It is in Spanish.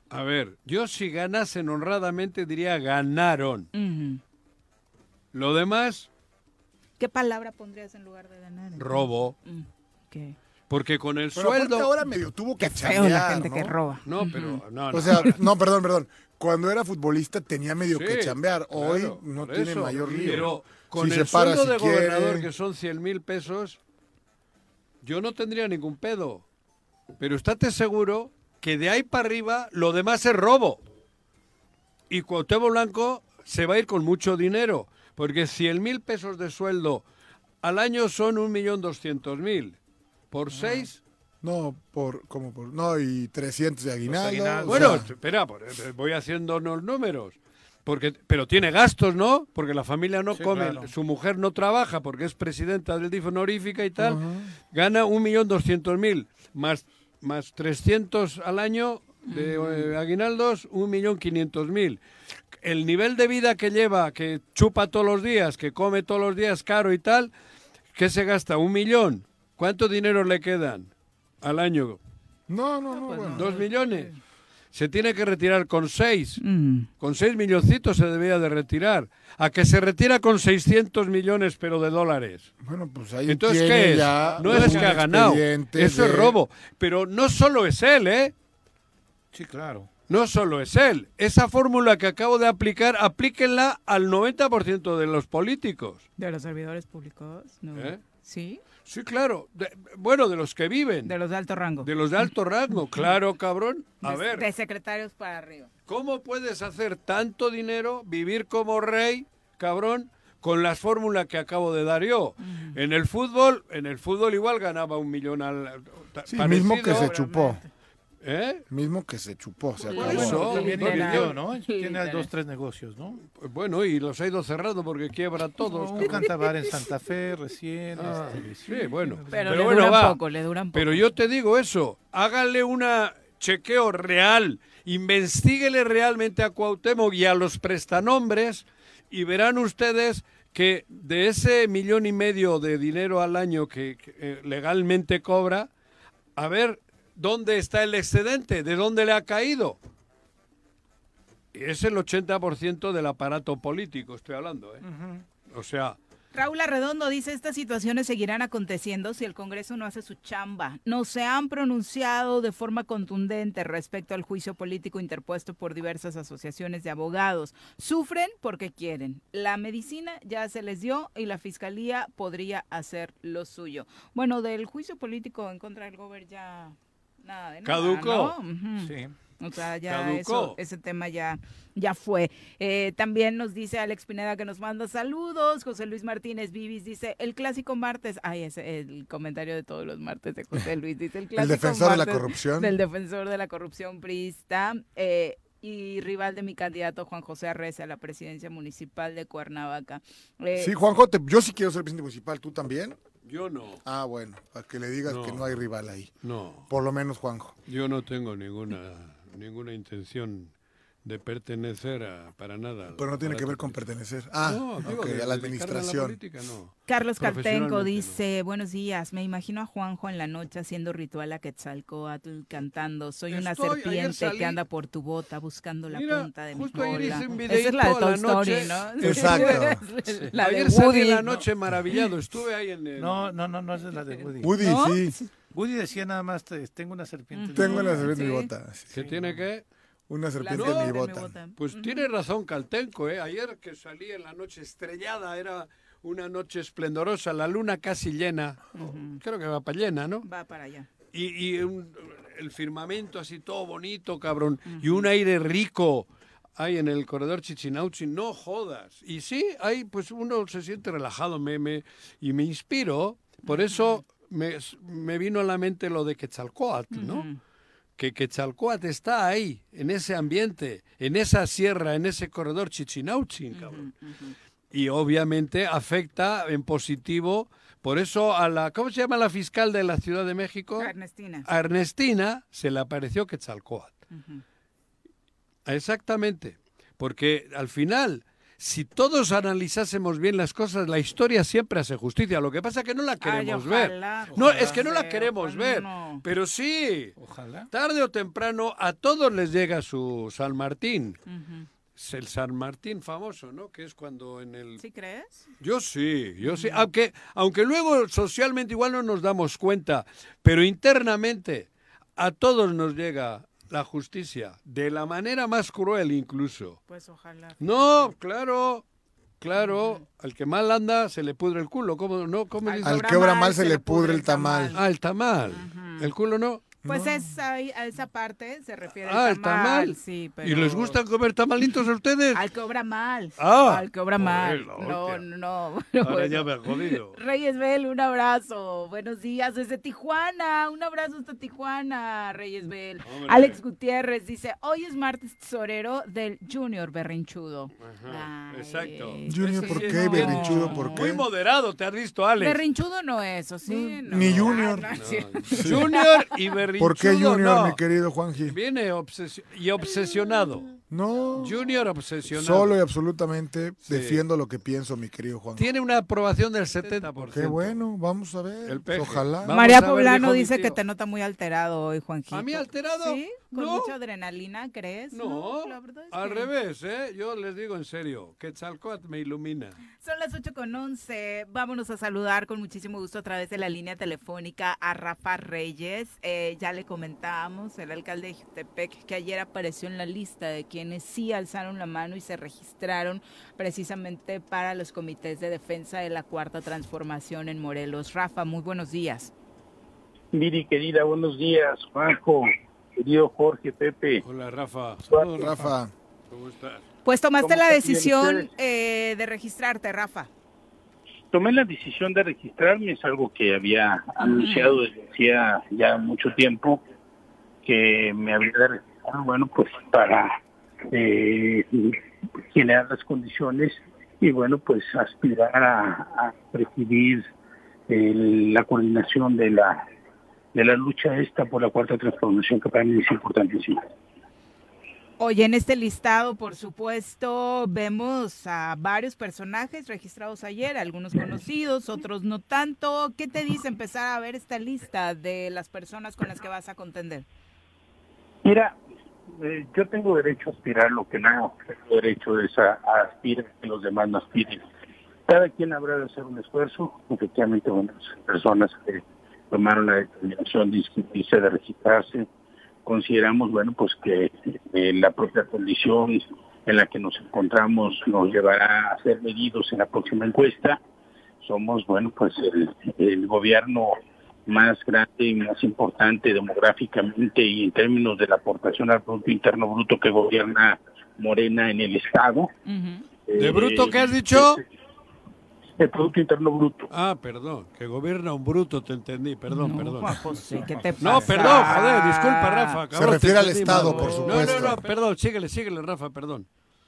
A ver, yo si ganasen honradamente diría ganaron. Lo demás, ¿Qué palabra pondrías en lugar de ganar? robo. Mm, ¿Qué? Porque con el Pero sueldo... ahora medio tuvo que feo la chambear, gente ¿no? que roba. No, pero... No, no. O sea, no, perdón, perdón. Cuando era futbolista tenía medio Sí, que chambear. Hoy claro, no tiene eso. mayor lío. Pero con Si el se para sueldo si de quiere. gobernador, que son 100 mil pesos, yo no tendría ningún pedo. Pero estate seguro que de ahí para arriba lo demás es robo. Y Cuauhtémoc Blanco se va a ir con mucho dinero, porque 100 mil pesos de sueldo al año son 1.200.000. Por seis, No, por, como por, no, y 300 de aguinaldo. bueno, sea, espera, eh, voy haciendo los números. Porque, pero tiene gastos, ¿no? Porque la familia no Sí, come, claro. su mujer no trabaja porque es presidenta del DIF honorífica y tal. Gana 1.200.000 más, más 300 al año de eh, aguinaldos, 1.500.000. El nivel de vida que lleva, que chupa todos los días, que come todos los días caro y tal, ¿qué se gasta? ¿Un millón? ¿Cuánto dinero le quedan al año? no, no, no. pues bueno. ¿Dos millones? Se tiene que retirar con seis. Mm. Con seis milloncitos se debía de retirar. A que se retira con 600 millones, pero de dólares. Bueno, pues ahí Entonces, tiene ¿qué es? ya No es que ha ganado. Eso es robo. Pero no solo es él, ¿eh? Sí, claro. No solo es él. Esa fórmula que acabo de aplicar, aplíquenla al 90% de los políticos. ¿De los servidores públicos? No. ¿Eh? ¿Sí? Sí, claro. De- bueno, de los que viven. De los de alto rango. De los de alto rango. Claro, cabrón. A De- ver. De secretarios para arriba. ¿Cómo puedes hacer tanto dinero, vivir como rey, cabrón, con las fórmulas que acabo de dar yo? En el fútbol, en el fútbol igual ganaba un millón al Sí, mismo que se chupó. ¿Eh? Mismo que se chupó. Se acabó. eso, También invirtió. ¿no? Tiene dos, tres negocios, ¿no? Bueno, y los ha ido cerrando porque quiebra todos. un cabrón. cantabar en Santa Fe recién. Ah, este, sí, bueno. Pero, le bueno, duran va. poco, le duran poco. Pero yo te digo eso, háganle una chequeo real, investiguele realmente a Cuauhtémoc y a los prestanombres y verán ustedes que de ese millón y medio de dinero al año que, que, eh, legalmente cobra, a ver dónde está el excedente, de dónde le ha caído. Es el 80% del aparato político, estoy hablando. ¿eh? O sea, Raúl Arredondo dice, estas situaciones seguirán aconteciendo si el Congreso no hace su chamba. No se han pronunciado de forma contundente respecto al juicio político interpuesto por diversas asociaciones de abogados. Sufren porque quieren. La medicina ya se les dio y la Fiscalía podría hacer lo suyo. Bueno, del juicio político en contra del gobierno ya nada de nada, Caducó. ¿no? Ujú. Sí. O sea, ya Caducó. eso, ese tema ya, ya fue. Eh, también nos dice Alex Pineda que nos manda saludos. José Luis Martínez Vivis dice el clásico martes. Ay, es el comentario de todos los martes de José Luis. Dice el clásico defensor de la corrupción. Del defensor de la corrupción priista. eh, y rival de mi candidato Juan José Arreza a la presidencia municipal de Cuernavaca. Eh, Sí, Juanjo, te- yo sí quiero ser presidente municipal. ¿Tú también? Yo no, Ah, bueno, para que le digas No. que no hay rival ahí. no. Por lo menos Juanjo. Yo no tengo ninguna ninguna intención de pertenecer a para nada. Pero no tiene que ver con pertenecer. Ah, No, digo, ok, de a la administración. política, no. Carlos Cartenco dice, buenos días, me imagino a Juanjo en la noche haciendo ritual a Quetzalcoatl cantando, soy una Estoy, ayer serpiente salí- que anda por tu bota buscando la Mira, punta de mi cola. Esa es la de a Toy la noche. Story, ¿no? Exacto. la de Ayer salí Woody. en la noche maravillado, estuve ahí en el... No, no, no, no es la de Woody. Woody, ¿No? sí. Woody decía nada más, te- tengo una serpiente. en Tengo una serpiente en mi bota. ¿Qué tiene que? Una serpiente de en mi bota. bota. Pues tiene razón Caltenco, ¿eh? Ayer que salí en la noche estrellada, era una noche esplendorosa, la luna casi llena, creo que va para llena, ¿no? Va para allá. Y, y un- el firmamento así todo bonito, cabrón, y un aire rico hay en el corredor Chichinauchi, no jodas. Y sí, hay, pues uno se siente relajado me, me, y me inspiro, por eso me, me vino a la mente lo de Quetzalcoatl, ¿no? Que Quetzalcóatl está ahí, en ese ambiente, en esa sierra, en ese corredor Chichinauchin, cabrón. Y obviamente afecta en positivo, por eso a la, ¿cómo se llama la fiscal de la Ciudad de México? Ernestina. A Ernestina se le apareció Quetzalcóatl. Exactamente, porque al final, si todos analizásemos bien las cosas, la historia siempre hace justicia. Lo que pasa es que no la queremos ver. ojalá, No, ojalá es que no la queremos ojalá ver. no. Pero sí, Ojalá. tarde o temprano a todos les llega su San Martín. Es el San Martín famoso, ¿no? Que es cuando en el... ¿Sí crees? Yo sí, yo sí. Aunque, aunque luego socialmente igual no nos damos cuenta, pero internamente a todos nos llega la justicia, de la manera más cruel incluso. Pues ojalá. No, claro, claro, al que mal anda se le pudre el culo, ¿cómo no? ¿Cómo Al dice? Al que obra mal se le pudre el tamal. Ah, el tamal. El culo no. Pues es ahí- a esa parte se refiere Ah, tamal. tamal. Sí, pero... ¿Y les gusta comer tamalitos a ustedes? Al que obra mal. Ah. Al que obra mal. Joder, No, no, no. Ahora bueno. ya me ha jodido. Reyes Bel, un abrazo. Buenos días desde Tijuana. Un abrazo hasta Tijuana, Reyes Bel. Hombre. Alex Gutiérrez dice, hoy es martes tesorero del Junior Berrinchudo. Ay, Exacto. Junior, ¿por qué? no. Berrinchudo, ¿por qué? Muy moderado, te has visto, Alex. Berrinchudo no es, ¿o sí? No. Ni Junior. Ah, no, sí. Junior y berrinchudo. ¿Por qué Junior, no. mi querido Juanji? Viene obsesio- y obsesionado. No. Junior obsesionado. Solo y absolutamente defiendo lo que pienso, mi querido Juan. Tiene una aprobación del 70%. Qué bueno, vamos a ver. El. Ojalá. Vamos María ver, Poblano dice que te nota muy alterado hoy, Juanjito. ¿A mí alterado? Sí, con No. mucha adrenalina, ¿crees? No, la verdad es al que- revés, ¿eh? Yo les digo en serio, que Chalcoat me ilumina. Son las 8 con 11. Vámonos a saludar con muchísimo gusto a través de la línea telefónica a Rafa Reyes. Eh, ya le comentábamos, el alcalde de Jutepec, que ayer apareció en la lista de quienes sí alzaron la mano y se registraron precisamente para los comités de defensa de la Cuarta Transformación en Morelos. Rafa, muy buenos días. Miri, querida, buenos días. Juanjo, querido Jorge, Pepe. Hola, Rafa. Saludos, Rafa. ¿Cómo estás? Pues tomaste ¿Cómo la decisión eh, de registrarte, Rafa. Tomé la decisión de registrarme, es algo que había anunciado desde hacía ya mucho tiempo, que me había de registrar, bueno, pues para eh, generar las condiciones y, bueno, pues aspirar a, a presidir el- la coordinación de la de la lucha esta por la cuarta transformación que para mí es importantísima. Oye, en este listado, por supuesto, vemos a varios personajes registrados ayer, algunos conocidos, otros no tanto. ¿Qué te dice empezar a ver esta lista de las personas con las que vas a contender? Mira, eh, yo tengo derecho a aspirar lo que no tengo derecho es a, a aspirar que los demás no aspiren. Cada quien habrá de hacer un esfuerzo. Efectivamente, bueno, personas que tomaron la determinación de inscribirse, de registrarse, consideramos, bueno, pues que eh, la propia condición en la que nos encontramos nos llevará a ser medidos en la próxima encuesta. Somos, bueno, pues el, el gobierno más grande y más importante demográficamente y en términos de la aportación al Producto Interno Bruto que gobierna Morena en el Estado. ¿De Eh, bruto qué has dicho? El Producto Interno Bruto. Ah, perdón, que gobierna un bruto, te entendí, perdón, perdón. Juan José, ¿qué te No, perdón, joder, disculpa, Rafa. Se cabrón, te refiere al Estado, mal. por No, supuesto. No, no, perdón, síguele, síguele, Rafa, perdón.